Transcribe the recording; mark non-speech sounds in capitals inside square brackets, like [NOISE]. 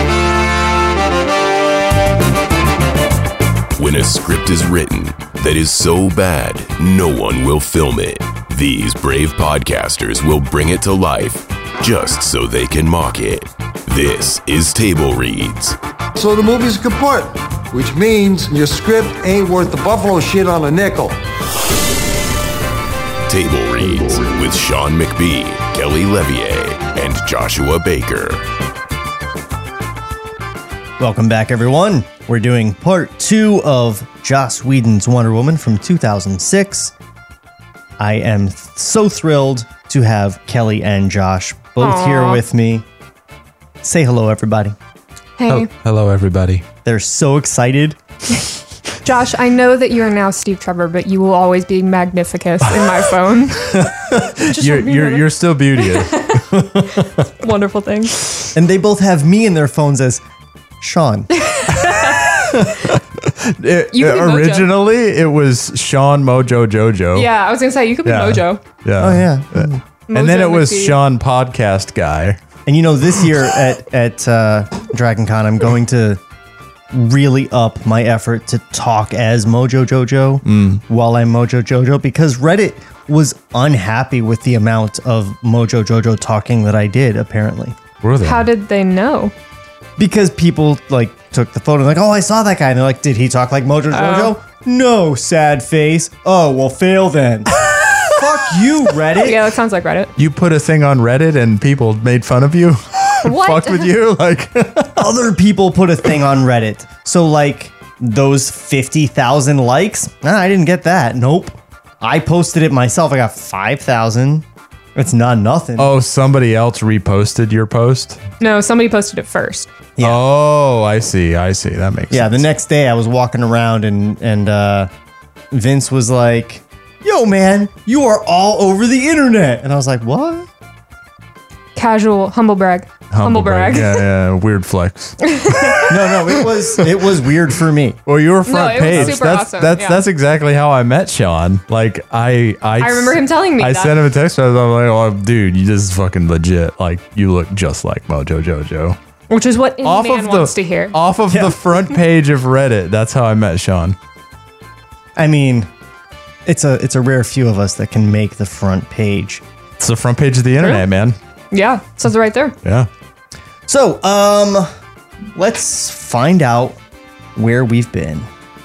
When a script is written that is so bad, no one will film it. These brave podcasters will bring it to life just so they can mock it. This is Table Reads. So the movie's kaput, which means your script ain't worth the buffalo shit on a nickel. Table Reads with Sean McBee, Kelly Levier, and Joshua Baker. Welcome back, everyone. We're doing part two of Joss Whedon's Wonder Woman from 2006. I am th- so thrilled to have Kelly and Josh both here with me. Say hello, everybody. Hey, Oh, Hello, everybody. They're so excited. Josh, I know that you are now Steve Trevor, but you will always be magnificus in [LAUGHS] my phone. Just You're like me, you're brother. you're still [LAUGHS] beauteous. wonderful thing. And they both have me in their phones as Sean. [LAUGHS] It- You could be Mojo. originally, it was Sean Mojo Jojo. Yeah, I was gonna say you could be Yeah. Mojo. Yeah. Oh, yeah. And then Mojo it was McPhee. Sean Podcast Guy. And you know, this year at at uh, Dragon Con, I'm going to really up my effort to talk as Mojo Jojo while I'm Mojo Jojo because Reddit was unhappy with the amount of Mojo Jojo talking that I did apparently Were they? How did they know? because people like took the photo like oh I saw that guy and they're like did he talk like Mojo Jojo? No, sad face. Oh well, fail then. Fuck you, Reddit. Yeah, that sounds like [LAUGHS] Reddit. you put a thing on Reddit and people made fun of you? [LAUGHS] What? Fucked with you? [LAUGHS] Like, other people put a thing on Reddit. So like those 50,000 likes, nah, I didn't get that. Nope. I posted it myself. I got 5,000. It's not nothing. oh, somebody else reposted your post? No, somebody posted it first. Yeah. Oh, I see. I see. That makes yeah, the sense. next day I was walking around and and uh Vince was like, "Yo man, you are all over the internet." And I was like, "What?" Casual, humble brag, humble brag. [LAUGHS] Yeah, yeah. Weird flex. No, no, it was it was weird for me. Well, you were front it was page. super that's awesome, that's yeah. that's exactly how I met Sean. Like I I, I remember him telling me I that. sent him a text message. I'm like, oh, dude, you this is fucking legit. Like you look just like Mojo Jojo. Which is what any Off man of the wants to hear. off [LAUGHS] of the front page of Reddit. That's how I met Sean. I mean, it's a it's a rare few of us that can make the front page. It's the front page of the internet, man. yeah, says it right there. Yeah. So, um, let's find out where we've been.